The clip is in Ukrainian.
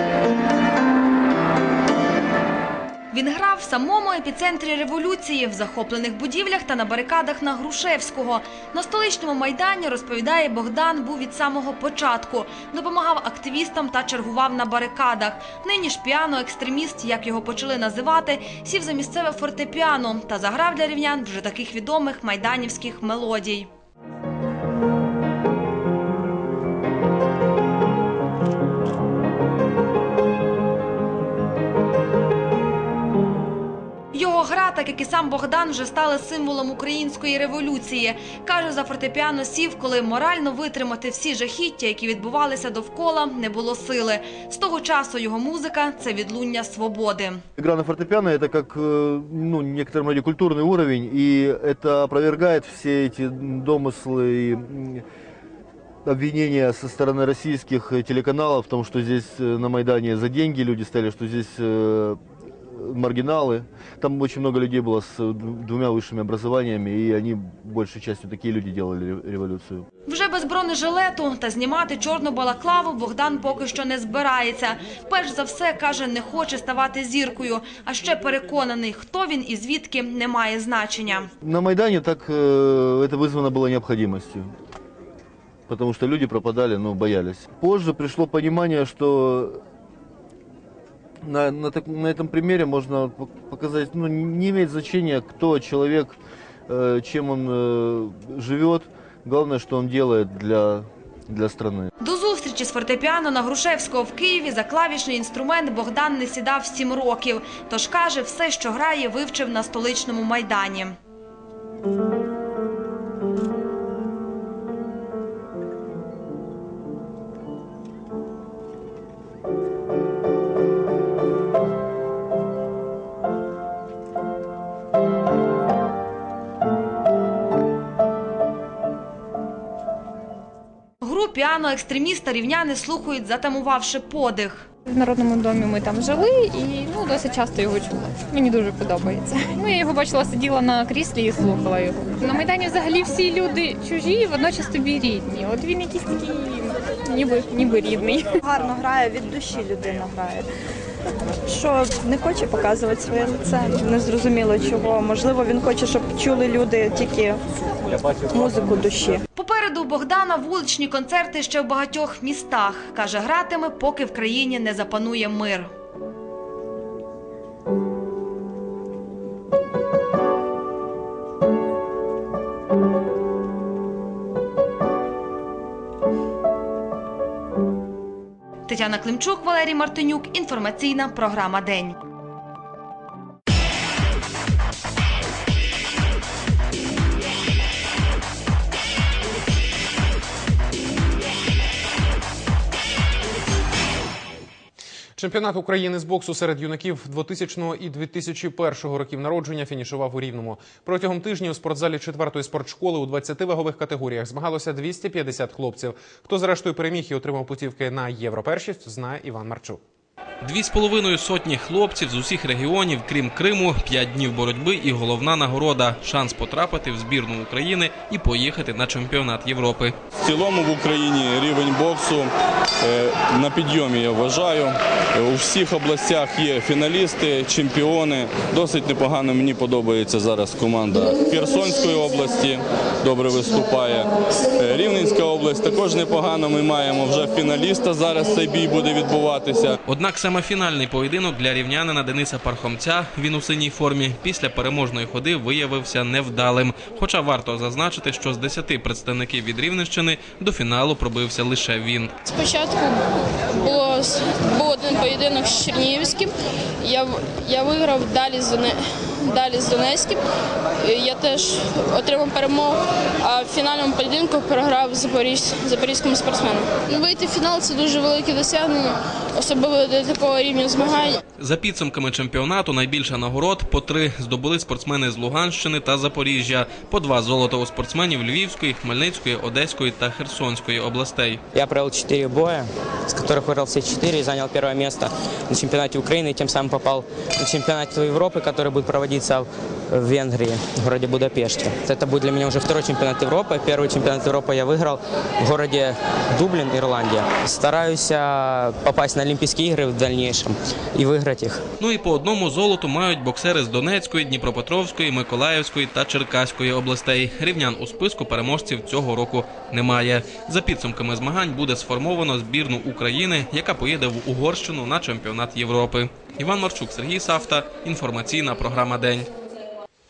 Він грав в самому епіцентрі революції, в захоплених будівлях та на барикадах на Грушевського. На столичному майдані, розповідає Богдан, був від самого початку. Допомагав активістам та чергував на барикадах. Нині ж піано-екстреміст, як його почали називати, сів за місцеве фортепіано та заграв для рівнян вже таких відомих майданівських мелодій. Гра, так як і сам Богдан, вже стали символом української революції. Каже, за фортепіано сів, коли морально витримати всі жахіття, які відбувалися довкола, не було сили. З того часу його музика це відлуння свободи. Гра на фортепіано це як э, ну, некотором роді культурний уровень, і це опровергає всі ці домисли і обвинения со стороны российских э, телеканалов в том, что здесь э, на Майдане за деньги люди стали, что здесь маргиналы. Там очень много людей было с двумя высшими образованиями, и они большей частью такие люди делали революцию. Вже без бронежилету та знімати чорну балаклаву Богдан поки що не збирається. Перш за все каже, не хоче ставати зіркою, а ще переконаний, хто він і звідки не має значення. На майдані так це визвано було необхідністю. тому що люди пропадали, ну боялись. Позже прийшло понимание, що на, на, так, на этом примере можно показать, ну, не имеет значения, кто человек, э, чем он э, живет, главное, что он делает для, для страны. До зустрічі з фортепіано на Грушевського в Києві за клавішний інструмент Богдан не сідав сім років. Тож каже, все, що грає, вивчив на столичному майдані. Піано екстреміста рівняни слухають, затамувавши подих. В народному домі ми там жили і ну досить часто його чула. Мені дуже подобається. Ну я його бачила, сиділа на кріслі і слухала його. На майдані взагалі всі люди чужі, водночас тобі рідні. От він якийсь такий, ніби, ніби рідний. Гарно грає, від душі людина грає. Що не хоче показувати своє лице, незрозуміло чого. Можливо, він хоче, щоб чули люди тільки музику душі. Попереду Богдана вуличні концерти ще в багатьох містах. Каже, гратиме, поки в країні не запанує мир. Тетяна Климчук, Валерій Мартинюк. Інформаційна програма День. Чемпіонат України з боксу серед юнаків 2000 і 2001 років народження фінішував у Рівному. Протягом тижня у спортзалі 4-ї спортшколи у 20 вагових категоріях змагалося 250 хлопців. Хто зрештою переміг і отримав путівки на європершість, знає Іван Марчук. Дві з половиною сотні хлопців з усіх регіонів, крім Криму, п'ять днів боротьби і головна нагорода шанс потрапити в збірну України і поїхати на чемпіонат Європи. В цілому в Україні рівень боксу е, на підйомі, я вважаю. У всіх областях є фіналісти, чемпіони. Досить непогано мені подобається зараз команда Херсонської області. Добре виступає. Е, Рівненська область також непогано. Ми маємо вже фіналіста. Зараз цей бій буде відбуватися. Однак саме фінальний поєдинок для рівнянина Дениса Пархомця, він у синій формі, після переможної ходи виявився невдалим. Хоча варто зазначити, що з 10 представників від Рівненщини до фіналу пробився лише він. Спочатку було, був один поєдинок з Чернігівським. Я, я виграв далі з, далі з Донецьким. Я теж отримав перемогу, а в фінальному поєдинку програв Запорізь, запорізькому спортсмену. Ну, вийти в фінал це дуже велике досягнення, особливо до такого рівня змагань. За підсумками чемпіонату найбільше нагород по три здобули спортсмени з Луганщини та Запоріжжя, по два золото у спортсменів Львівської, Хмельницької, Одеської та Херсонської областей. Я провел чотири бої, з яких виграв всі чотири і зайняв перше місце на чемпіонаті України. Тим самим попав на чемпіонат Європи, який буде проводитися в Венгрії в городе Будапеште. Это будет для меня уже второй чемпионат Европы. Первый чемпионат Европы я выиграл в городе Дублин, Ирландия. Стараюсь попасть на Олимпийские игры в дальнейшем и выиграть их. Ну і по одному золоту мають боксери з Донецької, Дніпропетровської, Миколаївської та Черкаської областей. Рівнян у списку переможців цього року немає. За підсумками змагань буде сформовано збірну України, яка поїде в Угорщину на чемпіонат Європи. Іван Марчук, Сергій Савта, інформаційна програма День.